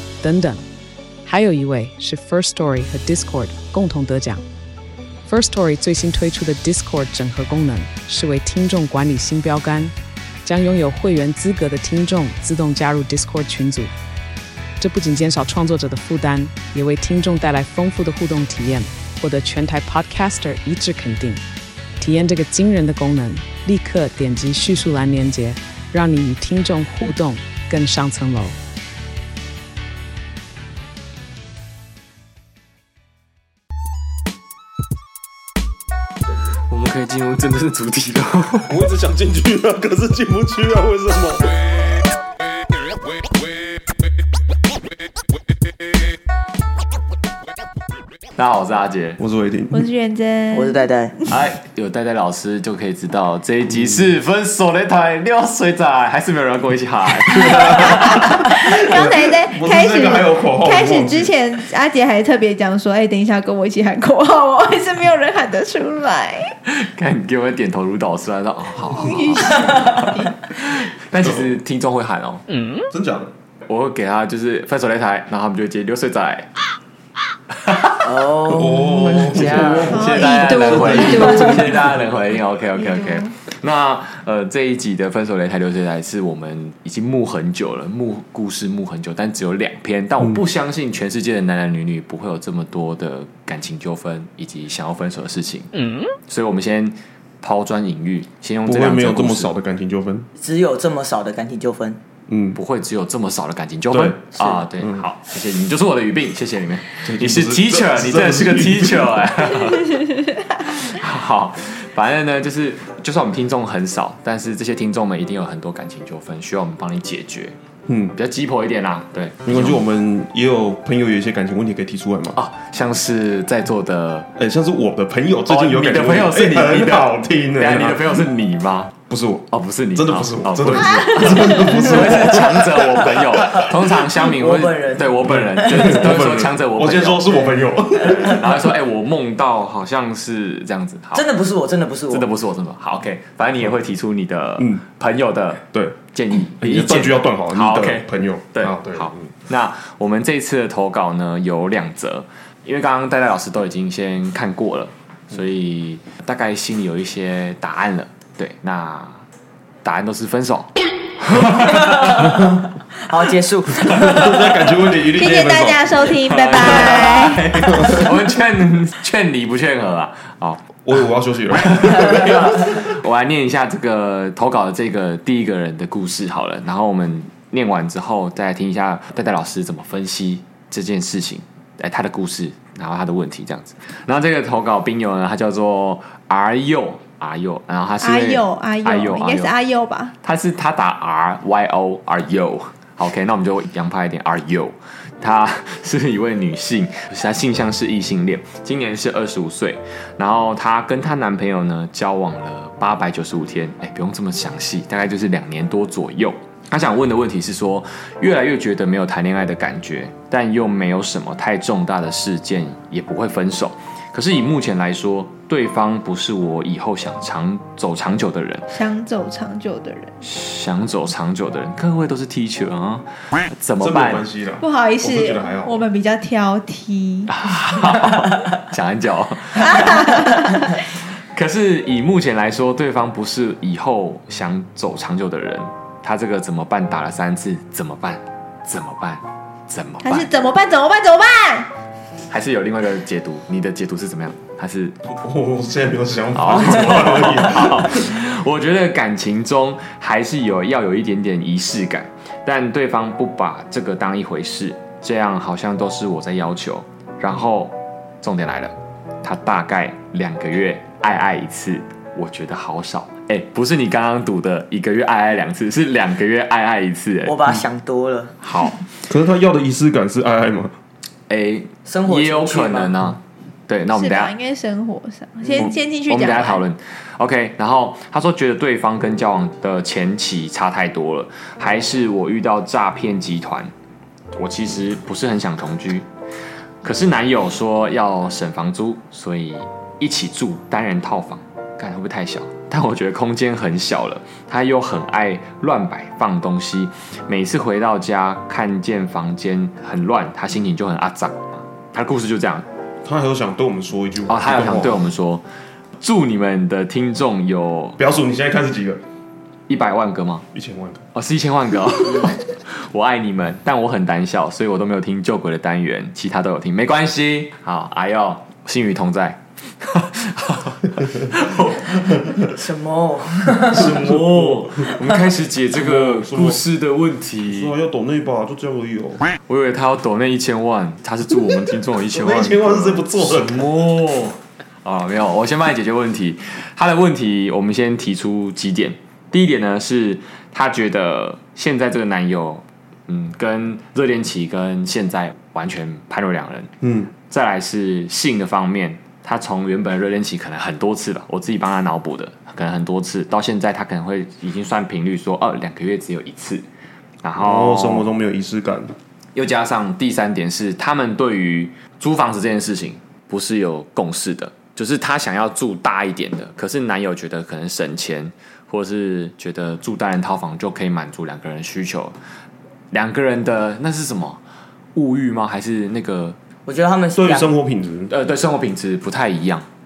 等等，还有一位是 First Story 和 Discord 共同得奖。First Story 最新推出的 Discord 整合功能，是为听众管理新标杆，将拥有会员资格的听众自动加入 Discord 群组。这不仅减少创作者的负担，也为听众带来丰富的互动体验，获得全台 Podcaster 一致肯定。体验这个惊人的功能，立刻点击叙述栏连接，让你与听众互动更上层楼。我们可以进入真正的主题了。我一直想进去啊， 可是进不去啊，为什么？ 大家好，我是阿杰。我是伟霆，我是元真，我是戴戴，哎，有戴戴老师就可以知道这一集是分手擂台撩水仔，还是没有人跟我一起 喊。刚才在开我是始那个还有口号开始之前，阿杰还特别讲说：“哎、等一下跟我一起喊口号哦。”还是没有人喊得出 来。看你给我点头如捣蒜，然后哦好好好。 但其实听众会喊哦，真假的？我会给他就是分手擂台，然后他们就会接流水仔。哦，这样 谢谢大家的回应，一度谢谢大家的回应。OK OK OK。那呃，这一集的《分手擂台流水台》是我们已经募很久了，募故事募很久，但只有两篇。但我不相信全世界的男男女女不会有这么多的感情纠纷以及想要分手的事情。嗯，所以我们先抛砖引玉，先用不这会两没有则这故么事少，的感情纠纷。只有这么少的感情纠纷，嗯，不会只有这么少的感情纠纷是啊！对，好，谢谢你，就是我的语病，谢谢你们。你是不是 teacher，嗯这你真的是个这 teacher 哎、 好，反正呢，就是就算我们听众很少，但是这些听众们一定有很多感情纠纷需要我们帮你解决，嗯比较鸡婆一点啦。对，没关系，我们也有朋友有一些感情问题可以提出来嘛。啊，像是在座的，哎，像是我的朋友最近有哦你感的朋情问题，友是你，哎你很的好听等一下你的的，朋友是你吗？不是我，哦，不是你，真的不是我哦，真的不不是是我。 不是会是强者我朋友，通常乡民会我本人对我本人就是都会说强者我我朋先友说，是我朋友，然后说哎、我梦到好像是这样子，好真的不是我，真的不是我，真的不是我，真的不好 OK，反正你也会提出你的嗯朋友的对，建议，你的意见断句要断好，好你的 OK 朋友，对啊对，好嗯，那我们这一次的投稿呢有两则，因为刚刚戴戴老师都已经先看过了，所以大概心里有一些答案了。对，那答案都是分手。 好结束，那感情问题一定谢可以谢分大手。家收听，拜拜。我们劝劝离不劝和啊。好，我我要休息了，我来念一下这个投稿的这个第一个人的故事好了，然后我们念完之后再来听一下戴戴老师怎么分析这件事情，哎，他的故事，然后他的问题这样子。然后这个投稿兵友呢，他叫做 R 佑 R 佑，然后他是阿佑，阿阿佑，应该是阿佑吧？他是他打 R Y O R U。好 OK，那我们就洋派一点 R U。她是一位女性，她性向是异性恋，今年是二十五岁。然后她跟她男朋友呢交往了八百九十五天，哎，不用这么详细，大概就是两年多左右。她想问的问题是说，越来越觉得没有谈恋爱的感觉，但又没有什么太重大的事件，也不会分手。可是以目前来说，对方不是我以后想长走长久的人，想走长久的人，想走长久的人，各位都是 teacher 啊， 怎么这没有办？关系了。不好意我思是觉得还好，我们比较挑剔。讲很 久。可是以目前来说，对方不是以后想走长久的人，他这个怎么办？打了三次，怎么办？怎么办？怎么他办是？怎么办？怎么办？怎么办？还是有另外一个解读？你的解读是怎么样？还是我我现在没有想法，哦好 我只是问而已。我觉得感情中还是有要有一点点仪式感，但对方不把这个当一回事，这样好像都是我在要求。然后重点来了，他大概两个月爱爱一次，我觉得好少。哎、不是你刚刚读的一个月爱爱两次，是两个月爱爱一次、哎我，把它想多了，好，可是他要的仪式感是爱爱吗？哎、生活也有情趣可能吗啊。对，那我们是等一下吧？应该生活上，先先进去嗯我们等讲下讨完。论。OK，然后他说觉得对方跟交往的前期差太多了，还是我遇到诈骗集团，我其实不是很想同居，可是男友说要省房租，所以一起住单人套房。看会不会太小？但我觉得空间很小了，他又很爱乱摆放东西。每次回到家看见房间很乱，他心情就很阿脏。他的故事就这样。他还有想对我们说一句哦，他有想对我们，们说，祝你们的听众有不要数，你现在看是几个？一百万个吗？一千万个。哦，是一千万个、哦。 我爱你们，但我很胆小，所以我都没有听救鬼的单元，其他都有听，没关系。好，哎呦，心与同在。什么？什么？我们开始解这个哦 什么故事的问题说。要抖那一把，就这样而已哦。我以为他要抖那一千万，他是祝我们听众有一千万。那一千万是真不错的什么？啊，没有，我先帮你解决问题。他的问题，我们先提出几点。第一点呢，是他觉得现在这个男友，嗯，跟热恋期跟现在完全判若两人。嗯，再来是性的方面，他从原本的热恋期可能很多次吧，我自己帮他脑补的，可能很多次，到现在他可能会已经算频率说，哦，两个月只有一次。然然后后生活中没有仪式感，又加上第三点是，他们对于租房子这件事情不是有共识的，就是她想要住大一点的，可是男友觉得可能省钱，或是觉得住单人套房就可以满足两个人的需求，两个人的那是什么物欲吗？还是那个我觉得他们对于两生活品质，呃对生活品质不太一样？